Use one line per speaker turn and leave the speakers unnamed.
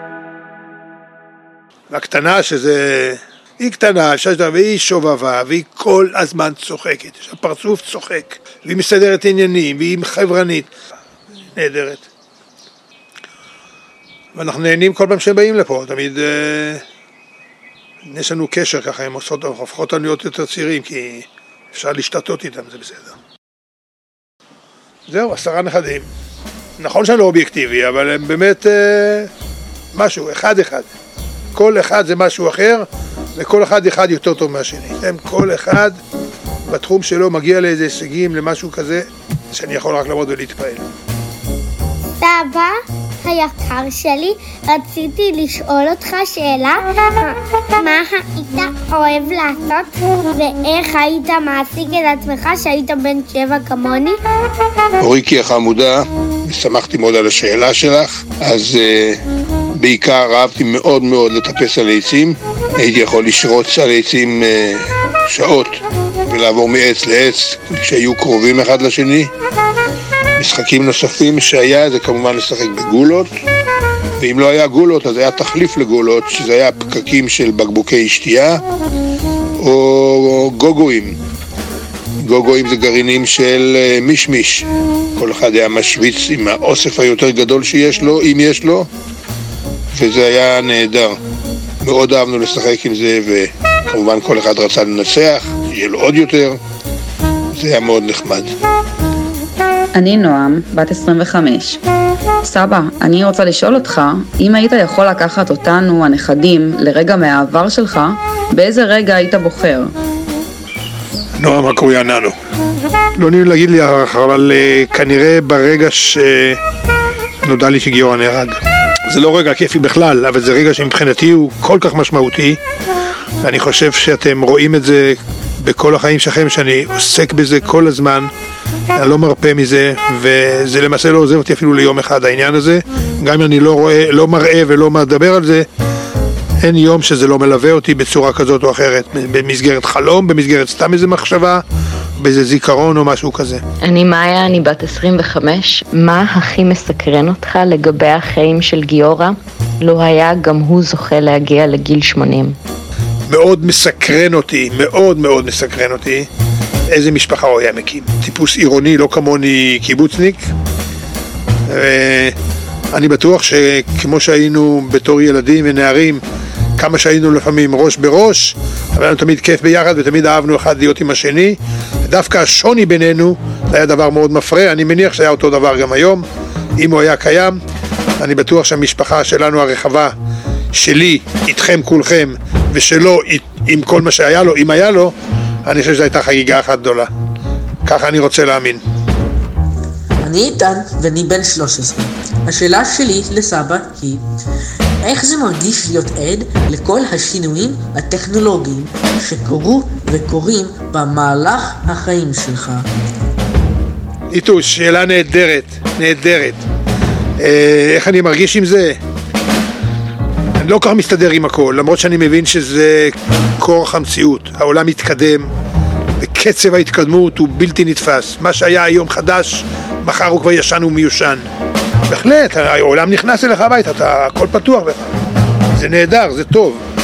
והקטנה שזה... היא קטנה, אפשר לדבר, והיא שובבה, והיא כל הזמן צוחקת, יש לה פרצוף צוחק, והיא מסדרת עניינים, והיא חברנית, נהדרת. ואנחנו נהנים כל פעם שהם באים לפה, תמיד אה, יש לנו קשר ככה, הם עושות, הופכות אותנו להיות יותר צעירים, כי אפשר להשתתות איתם, זה בסדר. זהו, עשרה נכדים. נכון שאני לא אובייקטיבי, אבל הם באמת אה, משהו, אחד אחד. כל אחד זה משהו אחר, וכל אחד אחד יותר טוב מהשני. הם כל אחד בתחום שלו מגיע לאיזה הישגים, למשהו כזה, שאני יכול רק לעמוד ולהתפעל.
סבא היקר שלי, רציתי לשאול אותך שאלה, מה היית אוהב לעשות ואיך היית מעסיק את עצמך שהיית בן שבע כמוני?
אוריקי החמודה, שמחתי מאוד על השאלה שלך, אז uh, בעיקר אהבתי מאוד מאוד לטפס על עצים, הייתי יכול לשרוץ על עצים uh, שעות ולעבור מעץ לעץ כשהיו קרובים אחד לשני. משחקים נוספים שהיה זה כמובן לשחק בגולות, ואם לא היה גולות אז היה תחליף לגולות, שזה היה פקקים של בקבוקי שתייה, או גוגואים. גוגואים זה גרעינים של אה, מישמיש. כל אחד היה משוויץ עם האוסף היותר גדול שיש לו, אם יש לו, וזה היה נהדר. מאוד אהבנו לשחק עם זה, וכמובן כל אחד רצה לנצח, שיהיה לו עוד יותר. זה היה מאוד נחמד.
אני נועם, בת 25. סבא, אני רוצה לשאול אותך, אם היית יכול לקחת אותנו, הנכדים, לרגע מהעבר שלך, באיזה רגע היית בוחר?
נועם הקרויה ננו. לא נעים להגיד לי אבל uh, כנראה ברגע שנודע לי שגיורא נהרג. זה לא רגע כיפי בכלל, אבל זה רגע שמבחינתי הוא כל כך משמעותי, ואני חושב שאתם רואים את זה בכל החיים שלכם, שאני עוסק בזה כל הזמן, אני לא מרפה מזה, וזה למעשה לא עוזב אותי אפילו ליום אחד העניין הזה, גם אם אני לא רואה, לא מראה ולא מדבר על זה, אין יום שזה לא מלווה אותי בצורה כזאת או אחרת, במסגרת חלום, במסגרת סתם איזה מחשבה, באיזה זיכרון או משהו כזה.
אני מאיה, אני בת 25. מה הכי מסקרן אותך לגבי החיים של גיורא? לו לא היה גם הוא זוכה להגיע לגיל 80.
מאוד מסקרן אותי, מאוד מאוד מסקרן אותי, איזה משפחה הוא היה מקים. טיפוס עירוני, לא כמוני קיבוצניק. אני בטוח שכמו שהיינו בתור ילדים ונערים, כמה שהיינו לפעמים ראש בראש, אבל היה תמיד כיף ביחד ותמיד אהבנו אחד להיות עם השני. דווקא השוני בינינו היה דבר מאוד מפרה, אני מניח שהיה אותו דבר גם היום, אם הוא היה קיים. אני בטוח שהמשפחה שלנו הרחבה, שלי, איתכם כולכם, ושלו עם כל מה שהיה לו, אם היה לו, אני חושב שזו הייתה חגיגה אחת גדולה. ככה אני רוצה להאמין.
אני איתן ואני בן 13. השאלה שלי לסבא היא, איך זה מרגיש להיות עד לכל השינויים הטכנולוגיים שקרו וקורים במהלך החיים שלך?
איתוש, שאלה נהדרת, נהדרת. אה, איך אני מרגיש עם זה? אני לא כל כך מסתדר עם הכל, למרות שאני מבין שזה כורח המציאות. העולם מתקדם, וקצב ההתקדמות הוא בלתי נתפס. מה שהיה היום חדש, מחר הוא כבר ישן ומיושן. בהחלט, העולם נכנס אליך הביתה, אתה, הכל פתוח לך. זה נהדר, זה טוב.